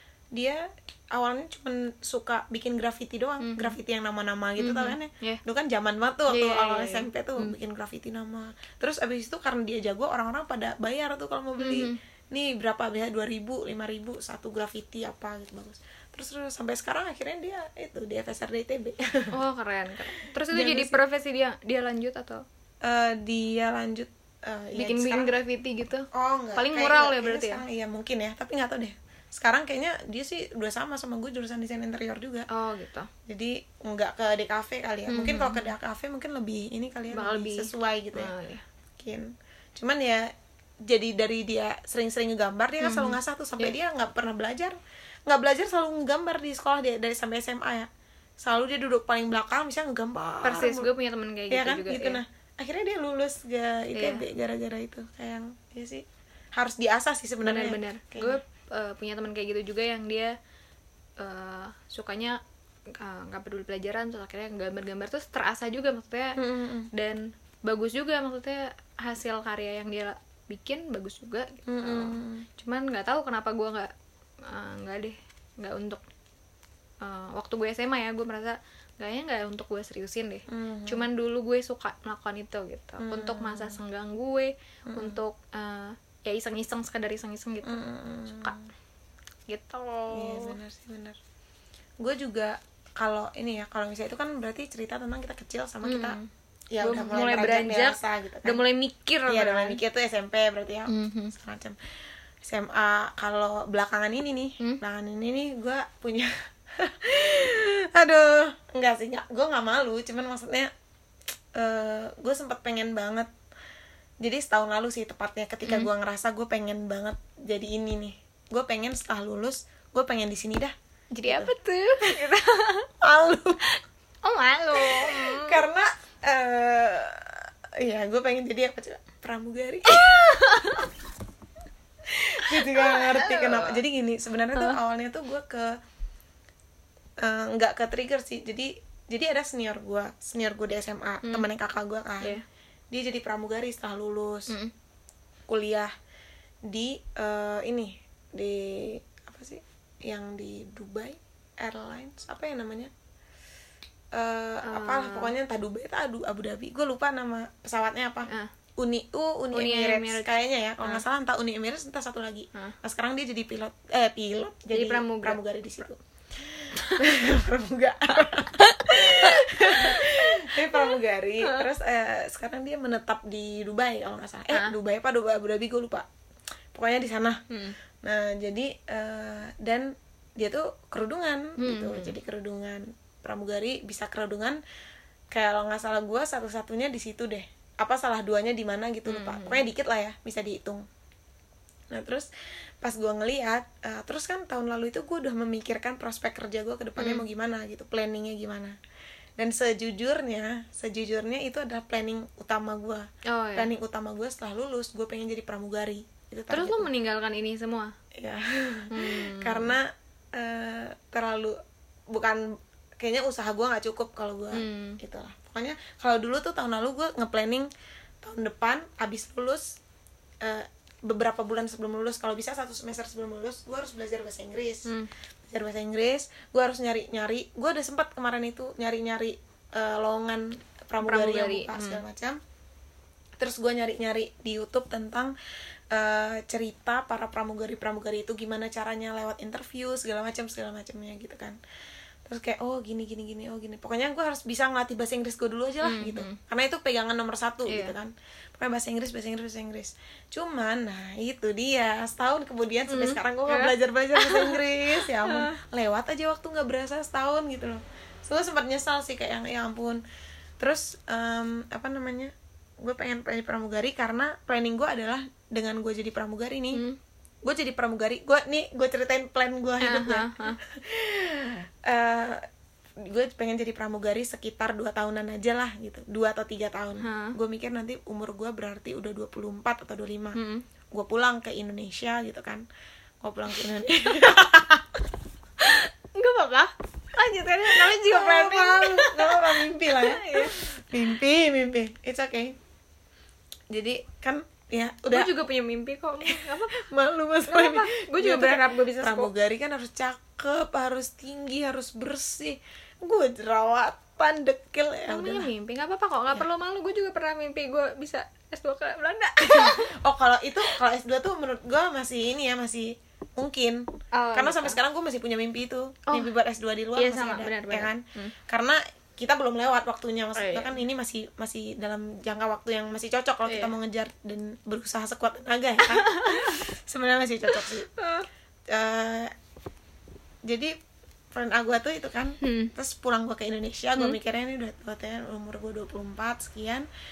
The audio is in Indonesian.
dia awalnya cuman suka bikin graffiti doang graffiti yang nama-nama gitu tau kan ya Iya. dulu kan zaman banget tuh waktu iya, awal iya. SMP tuh bikin graffiti nama terus abis itu karena dia jago orang-orang pada bayar tuh kalau mau beli nih berapa biasa dua ribu lima ribu satu graffiti apa gitu bagus terus terus sampai sekarang akhirnya dia itu di FSRD ITB oh keren, keren. terus itu jadi profesi dia dia lanjut atau Eh, dia lanjut eh, ya bikin bikin sekarang- graffiti gitu Oh enggak. Paling mural ya berarti ya? Iya mungkin ya, tapi nggak tahu deh. Sekarang kayaknya dia sih udah sama sama gue jurusan desain interior juga. oh gitu Jadi nggak ke DKV kali ya. Mungkin kalau ke DKV mungkin lebih ini kali ya Hmm. Bakal lebih, lebih- sesuai gitu ya. Oh, iya. Mungkin. Cuman ya jadi dari dia sering-sering ngegambar dia kan Hmm. selalu ngasah tuh sampai dia nggak pernah belajar. Nggak belajar selalu ngegambar di sekolah dia dari sampai SMA ya. Selalu dia duduk paling belakang bisa ngegambar. persis gue punya temen kayak Iya gitu kan juga gitu iya. nah akhirnya dia lulus ke ITB gara-gara itu kayak yang ya sih harus diasah sih sebenarnya benar-benar kayaknya. gue eh, punya teman kayak gitu juga yang dia eh, sukanya eh, nggak peduli pelajaran terus akhirnya gambar-gambar terus terasa juga maksudnya Mm, mm, mm. dan bagus juga maksudnya hasil karya yang dia bikin bagus juga gitu. Mm, mm, mm. cuman nggak tahu kenapa gue nggak nggak deh nggak untuk eh, waktu gue SMA ya gue merasa kayaknya nggak untuk gue seriusin deh Mhm. cuman dulu gue suka melakukan itu gitu untuk masa senggang gue untuk eh, ya iseng-iseng sekedar iseng-iseng gitu Mm, mm, mm. suka gitu Iya benar sih benar. Gue juga kalau ini ya kalau misalnya itu kan berarti cerita tentang kita kecil sama kita ya udah mulai, mulai beranjak, dewasa gitu kan. udah mulai mikir Iya, udah mulai mikir tuh SMP berarti ya. Mhm. Semacam SMA kalau belakangan ini nih, Hmm? belakangan ini nih gue punya aduh enggak sih enggak gue nggak malu cuman maksudnya eh gue sempet pengen banget jadi setahun lalu sih tepatnya ketika Hmm. gue ngerasa gue pengen banget jadi ini nih. Gue pengen setelah lulus gue pengen di sini dah. Jadi apa tuh? Malu. Oh malu. Karena eh iya gue pengen jadi apa coba? Pramugari. Juga nggak ngerti kenapa. Jadi gini sebenarnya tuh awalnya tuh gue ke eh, nggak ke trigger sih. Jadi jadi ada senior gue senior gue di SMA temennya kakak gue kan. Iya. Dia jadi pramugari setelah lulus Mm. kuliah di eh, ini di apa sih yang di Dubai Airlines apa ya namanya eh apalah pokoknya entah Dubai atau Abu, Abu Dhabi gue lupa nama pesawatnya apa Ah. Uni U Uni, Uni Emirates, Emirates. kayaknya ya kalau nggak salah entah Uni Emirates entah satu lagi Ah. nah sekarang dia jadi pilot eh pilot jadi, Jadi pramuga. pramugari di situ pramuga. Dia pramugari terus eh, sekarang dia menetap di Dubai kalau nggak salah. Eh. Dubai apa Dubai Abu Dhabi gue lupa. Pokoknya di sana. Hmm. nah jadi eh, dan dia tuh kerudungan Hmm. gitu. Jadi kerudungan pramugari bisa kerudungan kayak kalau nggak salah gue satu-satunya di situ deh. Apa salah duanya di mana gitu lupa. Hmm. pokoknya dikit lah ya bisa dihitung nah terus pas gue ngeliat eh, terus kan tahun lalu itu gue udah memikirkan prospek kerja gue ke depannya Hmm. mau gimana gitu planningnya gimana. Dan sejujurnya sejujurnya itu adalah planning utama gue oh ya planning utama gue setelah lulus gue pengen jadi pramugari. Itu terus lo meninggalkan ini semua? Ya Hmm. karena eh, terlalu bukan kayaknya usaha gue nggak cukup kalau gue Hmm. itulah pokoknya kalau dulu tuh tahun lalu gue ngeplanning tahun depan abis lulus eh, beberapa bulan sebelum lulus kalau bisa satu semester sebelum lulus gue harus belajar bahasa Inggris Hmm. belajar bahasa Inggris gue harus nyari nyari gue udah sempat kemarin itu nyari nyari lowongan pramugari, yang Pramugari, buka hmm. segala macam terus gue nyari nyari di YouTube tentang eh, cerita para pramugari pramugari itu gimana caranya lewat interview segala macam segala macamnya gitu kan terus kayak oh gini gini gini oh gini pokoknya gue harus bisa ngelatih bahasa Inggris gue dulu aja lah Hmm, gitu hmm. karena itu pegangan nomor satu Iya. gitu kan pokoknya bahasa Inggris bahasa Inggris bahasa Inggris. Cuman nah itu dia. Setahun kemudian sampai Hmm. sekarang gue nggak belajar belajar bahasa Inggris. Ya ampun. Lewat aja waktu nggak berasa setahun gitu loh. So gue sempat nyesal sih kayak yang ya ampun. Terus em, apa namanya gue pengen jadi pramugari karena planning gue adalah dengan gue jadi pramugari nih. Hmm. gue jadi pramugari. Gue nih gue ceritain plan gue hidup gue Aha, aha. Eh, gue pengen jadi pramugari sekitar dua tahunan aja lah gitu. Dua atau tiga tahun. Hah. gue mikir nanti umur gue berarti udah 24 atau 25 Hmm. gue pulang ke Indonesia gitu kan. Gue pulang ke Indonesia. Enggak apa-apa. Lanjut kan namanya juga planning. Gak apa-apa. Mimpi lah ya. Mimpi, mimpi. It's okay. Jadi kan ya udah. Gue juga punya mimpi kok. Apa-apa. malu mas. Gue juga berharap gue bisa pramugari kan harus cakep harus tinggi harus bersih gue jerawatan dekil ya Namanya udah mimpi, nggak apa-apa kok, nggak perlu malu. Gue juga pernah mimpi gue bisa S2 ke Belanda. oh kalau itu kalau S2 tuh menurut gue masih ini ya masih mungkin Oh, karena gitu. sampai sekarang gue masih punya mimpi itu Oh. mimpi buat S2 di luar Iya, masih sama, ada benar, ya benar. kan Hmm. karena kita belum lewat waktunya maksudnya Oh, iya. kan ini masih masih dalam jangka waktu yang masih cocok kalau kita Iya. mau ngejar dan berusaha sekuat tenaga ya kan sebenarnya masih cocok sih Eh, jadi friend aku tuh itu kan Hmm. terus pulang gue ke Indonesia gue mikirnya ini udah katanya umur gue 24 sekian